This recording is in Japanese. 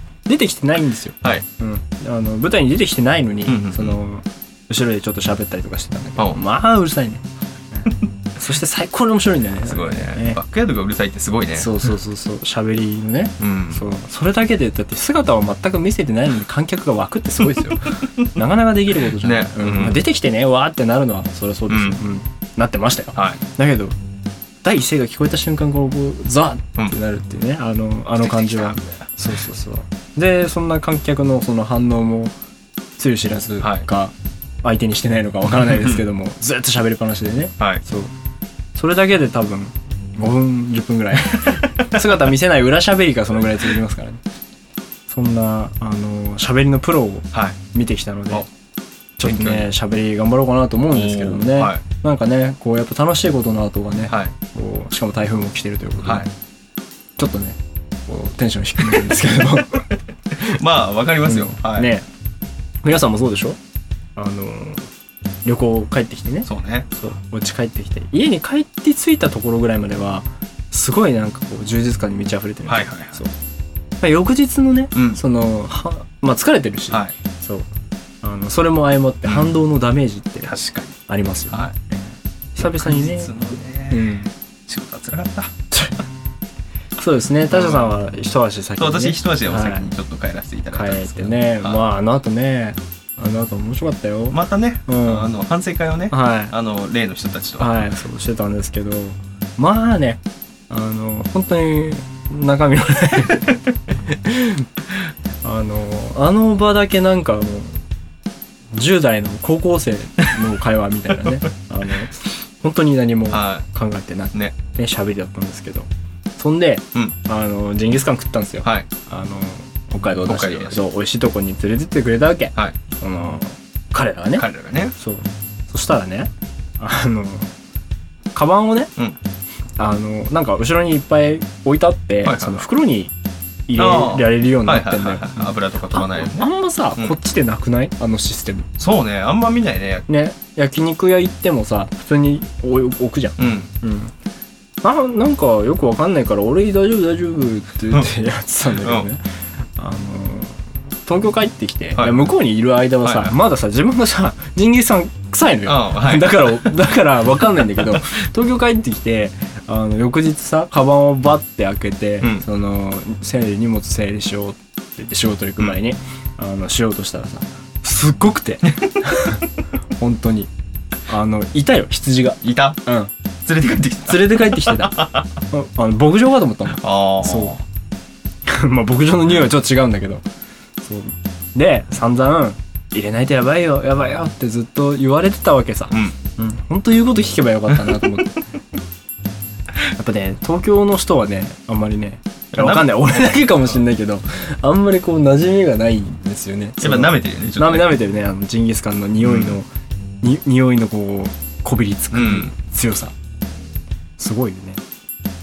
出てきてないんですよはいうん、あの舞台に出てきてないのに、うんうんうんその後ろでちょっと喋ったりとかしてたんだけあどまあうるさ いねうんそして最高に面白いんだよねすごいねねバックヤードがうるさいってすごいねそうそうそうそう喋りのねうんそうそれだけでだって姿を全く見せてないのに観客が湧くってすごい ですよなかなかできることじゃない、ねうんうんまあ出てきてねわーってなるのはそりゃそうですよ、ううんなってましたよはいだけど第一声が聞こえた瞬間こうこうザーってなるっていうね、あのあの感じはそうそうそうでそんな観客のその反応もつゆ知らずか相手にしてないのかわからないですけどもずっと喋りっぱなしでねはい。そうそれだけで多分5分10分ぐらい 姿見せない裏喋りがそのぐらい続きますからねそんなあの喋りのプロをはい。見てきたのであちょっと勉強ね喋り頑張ろうかなと思うんですけどもね、おーはい。なんかねこうやっぱ楽しいことの後がね、はい。こうしかも台風も来てるということで、はい。ちょっとねこうテンション低めなんですけ どもまあ、わかりますよ。うんはい。。ね皆さんもそうでしょあの旅行帰ってきてねそうね。そうお家帰ってきて家に帰って着いたところぐらいまではすごいなんかこう充実感に満ち溢れてる、はいはいはいそう、まあ、翌日のね、うんそのはまあ疲れてるし、はい。そうあのそれも相まって反動のダメージって確かに。ありますよ、はい。久々にね翌日のねうん、仕事は辛かった。そうですね田社さんは一足先そう、に、ね、私、一足でおは先いにちょっと帰らせていただいたん帰でっすてけど。ねはまいああの後ねあの後面白かったよ、またね、うんあの、反省会をね、はいあの、例の人たちと。はい、そうしてたんですけど、まあね、あの、本当に中身はね、 あの、あの場だけなんかもう、10代の高校生の会話みたい なね、あの、本当に何も考はえてなくい。てね。ね、喋りだったんですけど、そんで、うん。あの、ジンギスカン食ったんですよ。はい。あの、北海道だし北海道だしそう、美味しいとこに連れてってくれたわけ。はい。その、彼らがね。彼らがね。そうそしたらね あのカバンをね、うんあのなんか後ろにいっぱい置いてあって、いはいはいその袋に入れられるようにはないってはいんだはよいはい。油とか飛ばないよああね。んまさ、うんこっちでなくないあのシステムそうね。あんま見ないね。ね焼肉屋行ってもさ普通に置い置くじゃんうん。うんあなんかよくわかんないから俺大丈夫大丈夫って言ってやってたんだけどね、あの東京帰ってきて、はいいや向こうにいる間はさ、はいはいまださ自分がさジンギスカン臭いのよ、あはいだからだからわかんないんだけ ど東京帰ってきてあの翌日さカバンをバッて開けて、うんその整理荷物整理しようって言って仕事行く前に、あのしようとしたらさすっごく て本当にあのいたよ羊がいたうん連れて帰ってきた。連れて帰ってきてた ああの牧場かと思ったのああ。そう まあ牧場の匂いはちょっと違うんだけどそうで散々「入れないとやばいよやばいよ」ってずっと言われてたわけさう。うん。うん本当言うこと聞けばよかったな と思ってやっぱね東京の人はねあんまりねいやわかんない俺だけかもしんないけどあんまりこう馴染みがないんですよねやっぱ舐めてるよね、ちょなっとめね。なめてるねあのジンギスカンの匂いの、に匂いのこうこびりつくうん強さ、すごいよね